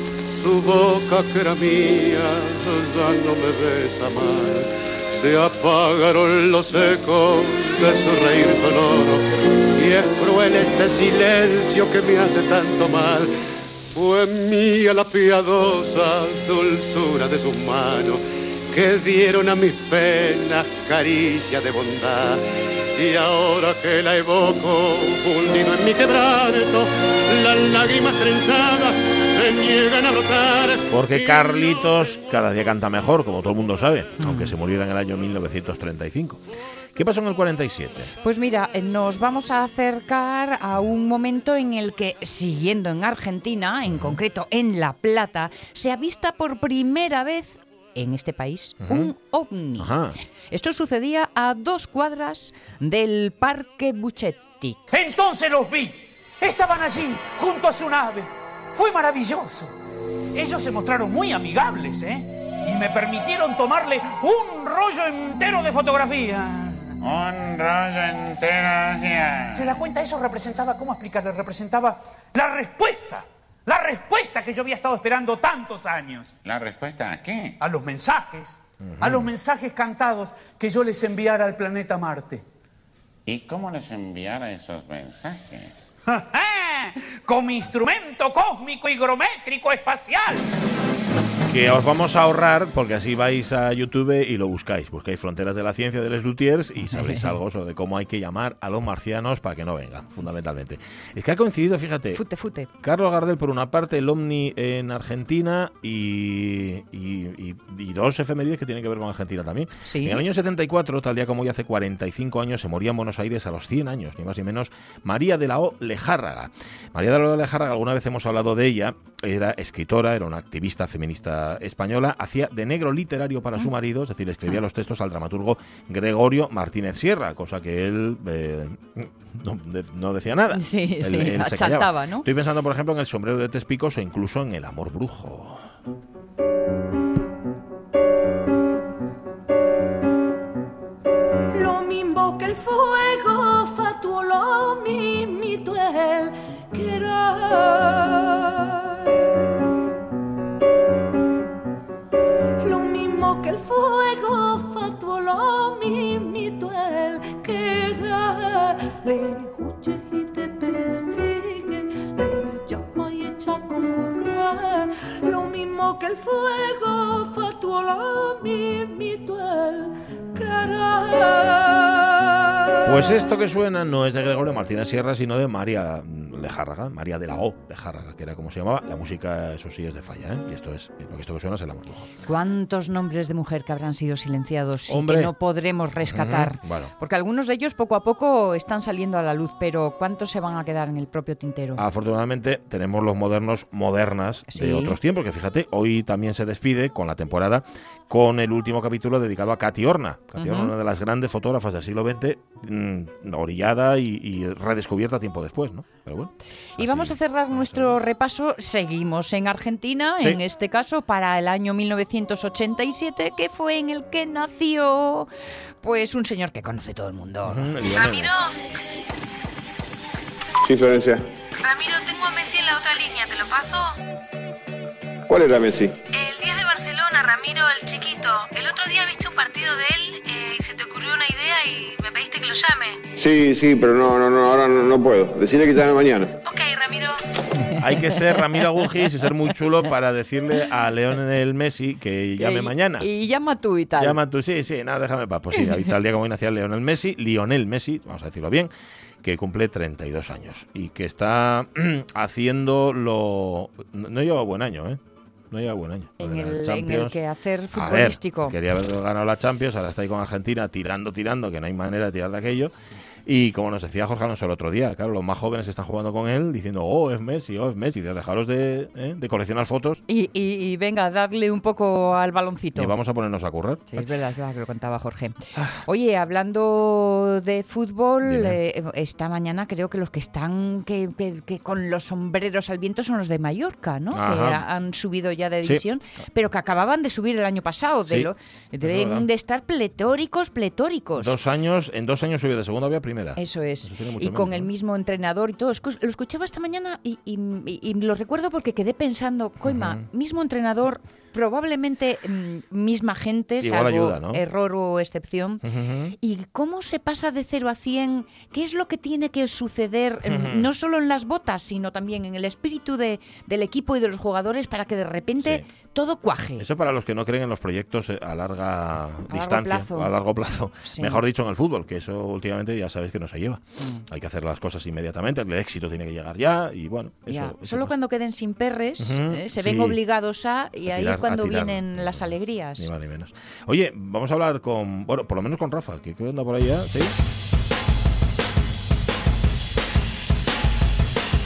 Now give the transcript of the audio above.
Su boca que era mía ya no me besa más. Se apagaron los ecos de su reír sonoro y es cruel este silencio que me hace tanto mal. Fue mía la piadosa dulzura de sus manos que dieron a mis penas caricia de bondad. Y ahora que la evoco, hundido en mi quebranto, las lágrimas trenzadas se niegan a brotar. Porque Carlitos cada día canta mejor, como todo el mundo sabe, aunque se muriera en el año 1935. ¿Qué pasó en el 47? Pues mira, eh, nos vamos a acercar a un momento en el que, siguiendo en Argentina, en concreto en La Plata, se avista por primera vez en este país un ovni. Ajá. Esto sucedía a dos cuadras del Parque Buchetti. Entonces los vi. Estaban allí, junto a su nave. Fue maravilloso. Ellos se mostraron muy amigables, ¿eh? Y me permitieron tomarle un rollo entero de fotografías. Un rollo entero. ¿Se da cuenta? Eso representaba, ¿cómo explicarle? Representaba la respuesta. La respuesta que yo había estado esperando tantos años. ¿La respuesta a qué? A los mensajes. A los mensajes cantados que yo les enviara al planeta Marte. ¿Y cómo les enviara esos mensajes? Con mi instrumento cósmico higrométrico espacial. Que os vamos a ahorrar, porque así vais a YouTube y lo buscáis. Buscáis Fronteras de la Ciencia de Les Luthiers y sabréis algo sobre cómo hay que llamar a los marcianos para que no vengan, fundamentalmente. Es que ha coincidido, fíjate, Fute, fute. Carlos Gardel por una parte, el Omni en Argentina y, y- y- y dos efemérides que tienen que ver con Argentina también. Sí. En el año 74, tal día como hoy hace 45 años, se moría en Buenos Aires a los 100 años, ni más ni menos, María de la O Lejárraga. María de la O Lejárraga, alguna vez hemos hablado de ella, era escritora, era una activista feminista española, hacía de negro literario para su marido, es decir, escribía los textos al dramaturgo Gregorio Martínez Sierra, cosa que él eh, no, de- no decía nada. Sí, Él- sí. Estoy pensando, por ejemplo, en el sombrero de tres picos o incluso en el amor brujo. Lo mismo que el fuego Pues esto que suena no es de Gregorio Martínez Sierra, sino de María Lejárraga, María de la O Lejárraga, que era como se llamaba. La música, eso sí, es de falla, ¿eh? Y esto es, lo que esto que suena es el amor rojo. ¿Cuántos nombres de mujer que habrán sido silenciados Hombre. y que no podremos rescatar? Bueno. Porque algunos de ellos poco a poco están saliendo a la luz, pero ¿cuántos se van a quedar en el propio tintero? Afortunadamente tenemos los modernos modernas Sí. de otros tiempos, que fíjate, hoy también se despide con la temporada con el último capítulo dedicado a Katy Horna. Katy Ujú. Horna, una de las grandes fotógrafas del siglo XX, mm, orillada y, y redescubierta tiempo después, ¿no? Pero bueno. Y vamos a cerrar nuestro repaso. Seguimos en Argentina, Sí. en este caso para el año 1987, que fue en el que nació pues un señor que conoce todo el mundo. Ramiro, Sí, Florencia. Ramiro, tengo a Messi en la otra línea, ¿te lo paso? ¿Cuál era Messi? El 10 de Barcelona, Ramiro, el chiquito. El otro día viste un partido de él eh, y se te ocurrió una idea y me pediste que lo llame. Sí, sí, pero no, no, no, ahora no, no puedo. Decirle que llame mañana. Ok, Ramiro. Hay que ser Ramiro Agujis y ser muy chulo para decirle a Leonel Messi que llame Y- mañana. Y llama tú y tal. Llama tú, sí, sí, nada, déjame para. Pues sí, tal día como hoy nacía Lionel Messi, Lionel Messi, vamos a decirlo bien, que cumple 32 años y que está haciendo lo. No no lleva buen año, ¿eh? No lleva buen año. En el, en el que hacer A ver, futbolístico. quería haber ganado la Champions, ahora está ahí con Argentina tirando, tirando, que no hay manera de tirar de aquello. Y como nos decía Jorge Alonso el otro día, claro, los más jóvenes están jugando con él diciendo, oh, es Messi, oh, es Messi, dejaros de, ¿eh? de coleccionar fotos Y, y- y venga, darle un poco al baloncito. y vamos a ponernos a currar. Sí, es verdad, es verdad que lo contaba Jorge. Oye, hablando de fútbol, eh, esta mañana creo que los que están que, que- que con los sombreros al viento son los de Mallorca, ¿no? Que han subido ya de Sí. división, pero que acababan de subir el año pasado. De Sí, lo, deben de estar pletóricos, pletóricos. Dos años, en dos años subió de segunda a primera. Eso es. Eso Y con el mismo entrenador y todo. Lo escuchaba esta mañana y, y- y- y lo recuerdo porque quedé pensando, coima, mismo entrenador, probablemente mm, misma gente, Igual salvo ayuda, ¿no? error o excepción. ¿Y cómo se pasa de 0 a 100? ¿Qué es lo que tiene que suceder, em, no solo en las botas, sino también en el espíritu de- del equipo y de los jugadores para que de repente todo cuaje? Eso para los que no creen en los proyectos eh, a larga distancia, plazo. a largo plazo. Sí. Mejor dicho, en el fútbol, que eso últimamente ya sabes que no se lleva. Mm. Hay que hacer las cosas inmediatamente, el éxito tiene que llegar ya y bueno, eso, Ya, eso Solo pasa. cuando queden sin perres eh, se sí. ven obligados a, y A ahí tirar- es cuando a tirar. vienen las alegrías. Ni más ni menos. Oye, vamos a hablar con, bueno, por lo menos con Rafa, que creo que anda por ahí ya, ¿sí?